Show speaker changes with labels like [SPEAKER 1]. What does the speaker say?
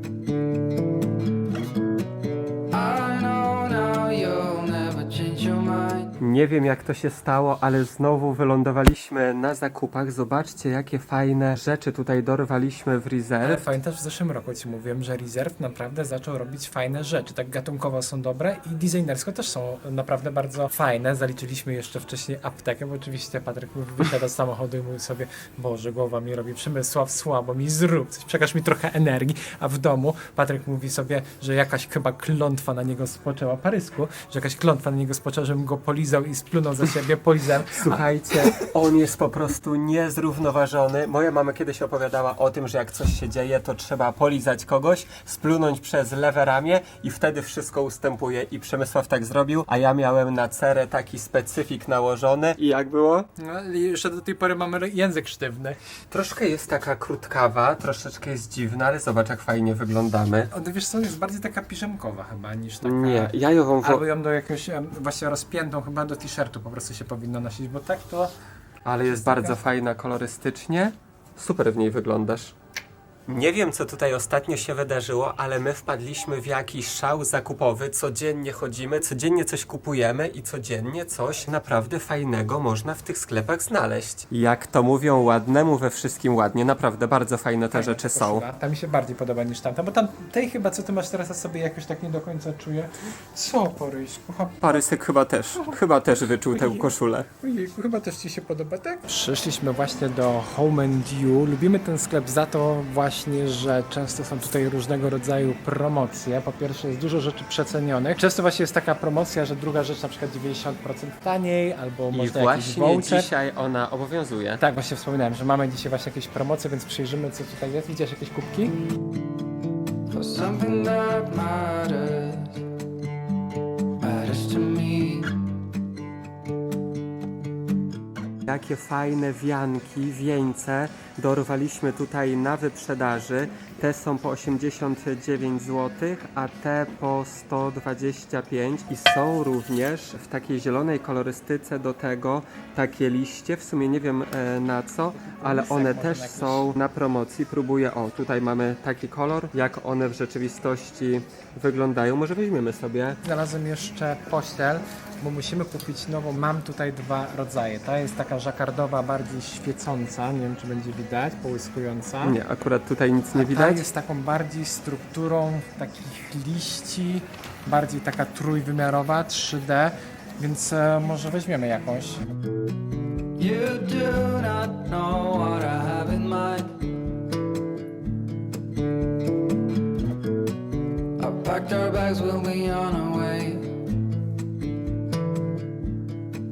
[SPEAKER 1] Nie wiem jak to się stało, ale znowu wylądowaliśmy na zakupach. Zobaczcie jakie fajne rzeczy tutaj dorwaliśmy w
[SPEAKER 2] Ale
[SPEAKER 1] Reserve.
[SPEAKER 2] pamiętasz, w zeszłym roku Ci mówiłem, że Reserve naprawdę zaczął robić fajne rzeczy. Tak gatunkowo są dobre i designersko też są naprawdę bardzo fajne. Zaliczyliśmy jeszcze wcześniej aptekę, bo oczywiście Patryk wysiada z samochodu i mówi sobie Boże, głowa mi robi Przemysław, słabo mi zrób coś, przekaż mi trochę energii. A w domu Patryk mówi sobie, że jakaś chyba klątwa na niego spoczęła, Parysku, że jakaś klątwa na niego spoczęła, żebym go polizał i splunął za siebie, polizałem.
[SPEAKER 1] Słuchajcie, on jest po prostu niezrównoważony. Moja mama kiedyś opowiadała o tym, że jak coś się dzieje, to trzeba polizać kogoś, splunąć przez lewe ramię i wtedy wszystko ustępuje. I Przemysław tak zrobił, a ja miałem na cerę taki specyfik nałożony. I jak było?
[SPEAKER 2] No, i jeszcze do tej pory mamy język sztywny.
[SPEAKER 1] Troszkę jest taka krótkawa, troszeczkę jest dziwna, ale zobacz jak fajnie wyglądamy.
[SPEAKER 2] O, wiesz co, jest bardziej taka piżamkowa chyba niż taka...
[SPEAKER 1] Nie, ja ją
[SPEAKER 2] Albo ją do em, właśnie rozpiętą chyba do t-shirtu po prostu się powinno nosić, bo tak to...
[SPEAKER 1] ale jest bardzo fajna kolorystycznie. Super w niej wyglądasz. Nie wiem, co tutaj ostatnio się wydarzyło, ale my wpadliśmy w jakiś szał zakupowy. Codziennie chodzimy, codziennie coś kupujemy i codziennie coś naprawdę fajnego można w tych sklepach znaleźć. Jak to mówią, ładnemu we wszystkim ładnie. Naprawdę bardzo fajne te rzeczy są.
[SPEAKER 2] Koszula. Ta mi się bardziej podoba niż tamta, bo tam tej chyba, co ty masz teraz, a sobie jakoś tak nie do końca czuję. Co, Poryśku?
[SPEAKER 1] Parysek chyba też, chyba też wyczuł tę koszulę.
[SPEAKER 2] Ojejku, chyba też Ci się podoba, tak? Przyszliśmy właśnie do Home and You. Lubimy ten sklep za to właśnie, że często są tutaj różnego rodzaju promocje. Po pierwsze jest dużo rzeczy przecenionych. Często właśnie jest taka promocja, że druga rzecz na przykład 90% taniej, albo
[SPEAKER 1] I
[SPEAKER 2] można jakiś
[SPEAKER 1] właśnie
[SPEAKER 2] voucher.
[SPEAKER 1] dzisiaj ona obowiązuje.
[SPEAKER 2] Tak, właśnie wspominałem, że mamy dzisiaj właśnie jakieś promocje, więc przyjrzymy co tutaj jest. Widziałeś jakieś kubki?
[SPEAKER 3] For something that matters, matters to me.
[SPEAKER 1] Jakie fajne wianki, wieńce dorwaliśmy tutaj na wyprzedaży. Te są po 89 zł, a te po 125 i są również w takiej zielonej kolorystyce do tego takie liście. W sumie nie wiem e, na co, ale one też są na promocji. Próbuję, o tutaj mamy taki kolor, jak one w rzeczywistości wyglądają. Może weźmiemy sobie.
[SPEAKER 2] Znalazłem jeszcze pościel, bo musimy kupić nową. Mam tutaj dwa rodzaje. Ta jest taka żakardowa, bardziej świecąca, nie wiem czy będzie widać, połyskująca.
[SPEAKER 1] Nie, akurat tutaj nic nie
[SPEAKER 2] A ta
[SPEAKER 1] widać.
[SPEAKER 2] jest taką bardziej strukturą takich liści, bardziej taka trójwymiarowa, 3D, więc e, może weźmiemy jakąś.
[SPEAKER 3] You do not know what I have in mind. I packed our bags, we'll be on our